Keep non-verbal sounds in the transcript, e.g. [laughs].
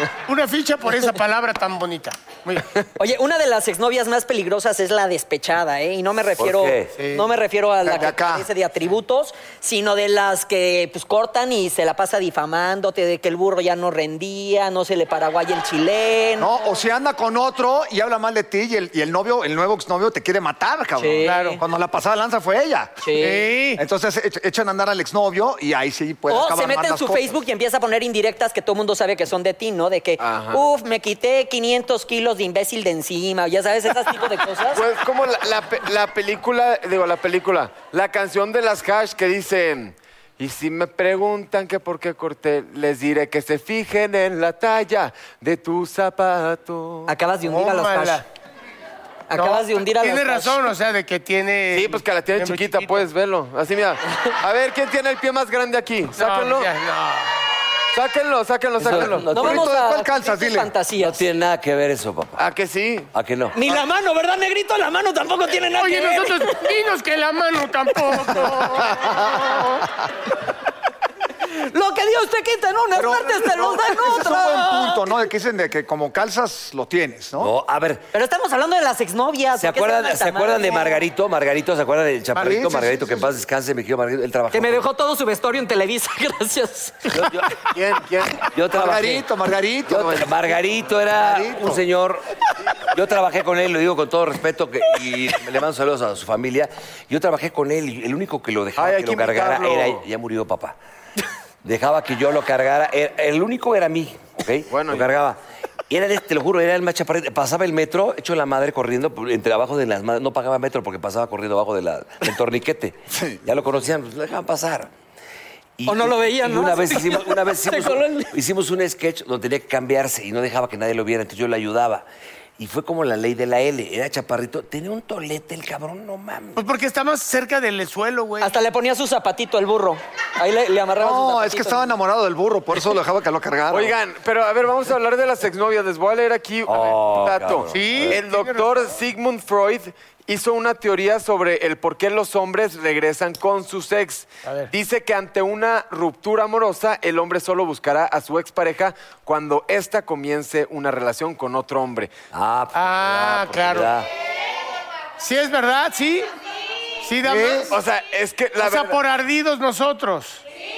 Una ficha por esa palabra tan bonita. Muy [laughs] bien. Oye, una de las exnovias más peligrosas es la despechada, ¿eh? Y no me refiero, qué? no me refiero a la De que acá. carece de atributos, sino de las que pues cortan y se la pasa difamándote de que el burro ya no rendía, no se le paraguaya el chileno. No, o si anda con otro y habla mal de ti y el, y el novio, el nuevo exnovio te quiere matar, cabrón. Sí. Claro. Cuando la pasada lanza fue ella. Sí. Entonces ech- echan a andar al exnovio y ahí sí pues, puede O acabar se mete mal en las su cosas. Facebook y empieza a poner indirectas que todo el mundo sabe que son de ti, ¿no? De que, Ajá. uff, me quité 500 kilos de imbécil de encima, ya sabes, esas tipo [laughs] de cosas. Pues como la, la pe- la película, digo, la película, la canción de las hash que dicen, y si me preguntan que por qué corté, les diré que se fijen en la talla de tu zapato. Acabas de hundir a los Tómala. hash. Acabas No, de hundir a los Tiene hash. razón, o sea, de que tiene. Sí, pues que la tiene Siempre chiquita, chiquito. pues, velo. Así, mira. A ver, ¿quién tiene el pie más grande aquí? No, Sáquenlo, ya, no. sáquenlo, sáquenlo, sáquenlo. no No vamos Burrito, ¿de a cuál calzas? tus Dile. No fantasías. tiene nada que ver eso, papá. ¿A que sí? ¿A que [laughs] no? Ni Ah. la mano, ¿verdad, negrito? La mano Eh, tampoco tiene nada Oye, que ver. nosotros, dinos que la mano [laughs] tampoco. Lo que Dios te quita en unas Pero- partes te lo da [laughs] en ese es un otras. buen punto, ¿no? De que dicen de que como calzas lo tienes, ¿no? No, a ver, Pero estamos hablando de las exnovias. ¿Se ¿por qué se acuerdan, llaman ¿Se acuerdan de Tamara? Margarito? Margarito, ¿se acuerdan del Margarito, chaparrito? sí, Margarito, sí, que sí, en paz descanse, mi querido Margarito. Él trabajó. Que me dejó todo su vesturio en Televisa, [laughs] gracias. Yo, yo- ¿Quién? ¿Quién? yo trabajé. Margarito, Margarito. Yo tra- Margarito era Margarito. un señor. Yo trabajé con él, lo digo con todo respeto, que- y le mando saludos a su familia. Yo trabajé con él y el único que lo dejaba Ay, hay que que lo cargara imitarlo. era. Ya murió papá. Dejaba que yo lo cargara. era- el único era mí, ¿ok? Bueno, lo y- cargaba. Y Era de- este, te lo juro, era el más chaparrito. Pasaba el metro, hecho la madre corriendo, entre abajo de las madres. No pagaba metro porque pasaba corriendo abajo de la- del torniquete. Ya lo conocían, pues, lo dejaban pasar. Y- O no lo veían, y ¿no? Una vez hicimos, una vez [laughs] Se hicimos, coló el- hicimos un sketch donde tenía que cambiarse y no dejaba que nadie lo viera, entonces yo le ayudaba. Y fue como la ley de la L. Era chaparrito, tenía un tolete el cabrón, no mames. Pues porque está más cerca del suelo, güey. Hasta le ponía su zapatito al burro. Ahí le, le amarraba su No, zapatito. es que estaba enamorado del burro, por eso lo dejaba que lo Ah, cargara. Oigan, pero a ver, vamos a hablar de las exnovias. Les voy a leer aquí Oh, un dato. cabrón. Sí, El doctor Sigmund Freud hizo una teoría sobre el por qué los hombres regresan con sus ex. Dice que ante una ruptura amorosa, el hombre solo buscará a su expareja cuando ésta comience una relación con otro hombre. Ah, pues, Ah, ya, claro. ya. Sí, es verdad, sí. Sí, dame. O sea, es que la o sea, verdad- por ardidos nosotros.